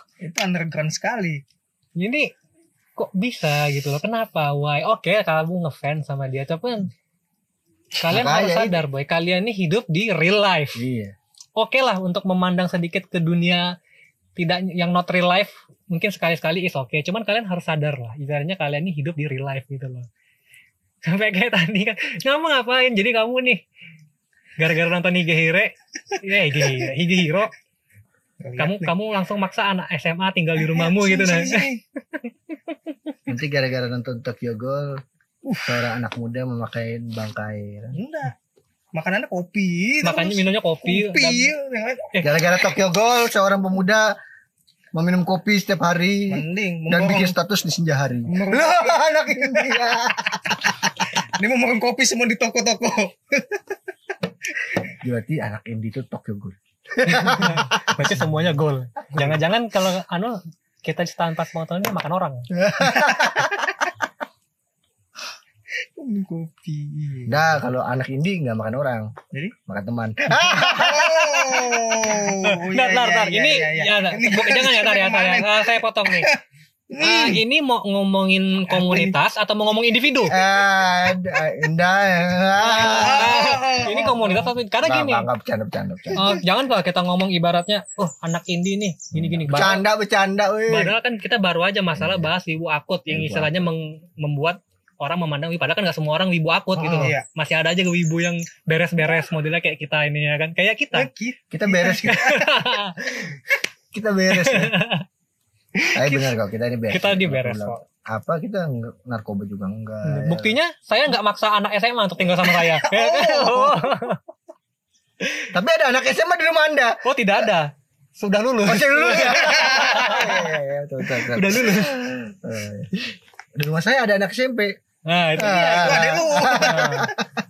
Itu underground sekali. ini kok bisa gitu loh? Kenapa? Why? Oke, kamu ngefans sama dia, tapi kan kalian Makanya harus itu. sadar, boy. Kalian ini hidup di real life. Iya. Oke lah untuk memandang sedikit ke dunia tidak yang not real life mungkin sekali-sekali is oke cuman kalian harus sadar lah ibaratnya kalian ini hidup di real life gitu loh sampai kayak tadi kan kamu ngapain jadi kamu nih gara-gara nonton Hige Hire ya Hige Hire Hige Hero kamu kamu langsung maksa anak SMA tinggal di rumahmu gitu nah Nanti gara-gara nonton Tokyo Ghoul, seorang anak muda memakai bangkai. Enggak. Makanannya kopi. makanya minumnya kopi, kopi. dan- lain, Gara-gara Tokyo Ghoul, seorang pemuda meminum kopi setiap hari Mending dan bikin status di senja hari. Loh, anak India. dia memborong kopi semua di toko-toko. Berarti anak indie itu Tokyo Ghoul. Berarti semuanya gol. Jangan-jangan kalau anu kita ceritaan pas mau dia makan orang. Minum kopi. Nah, kalau anak indie nggak makan orang, Jadi? makan teman. Oh, Ntar, iya, ntar, iya, ntar. iya, Ini, iya, iya. ya, nah, jangan ya, tar ya, tar ya. Ah, saya potong nih. Ah, ini mau ngomongin komunitas atau mau ngomong individu? Ah, indah. Oh, Ini komunitas atau karena gini. nggak, nggak, bercanda, bercanda, bercanda. Oh, jangan kalau kita ngomong ibaratnya, oh anak indie nih, gini gini. Bercanda, bercanda, weh. Padahal kan kita baru aja masalah bahas wibu akut yang Wibu istilahnya membuat orang memandang "Wih, padahal kan gak semua orang wibu akut gitu Oh, loh. iya. Masih ada aja wibu yang beres-beres modelnya kayak kita ini ya kan. Kayak kita. Kita beres, kita, kita beres. Ya. Tapi benar kok, kita ini beres. kita di beres kok. Apa kita nggak- narkoba juga enggak? Buktinya saya nggak maksa anak SMA untuk tinggal sama saya. Ya oh. Tapi ada anak SMA di rumah Anda. oh, tidak ada. Sudah lulus. Masih lulus ya? Iya, iya, betul, betul, betul. Udah lulus. Eh, Di rumah saya ada anak SMP. Nah, itu Ah. dia. Itu ada lu. Nah,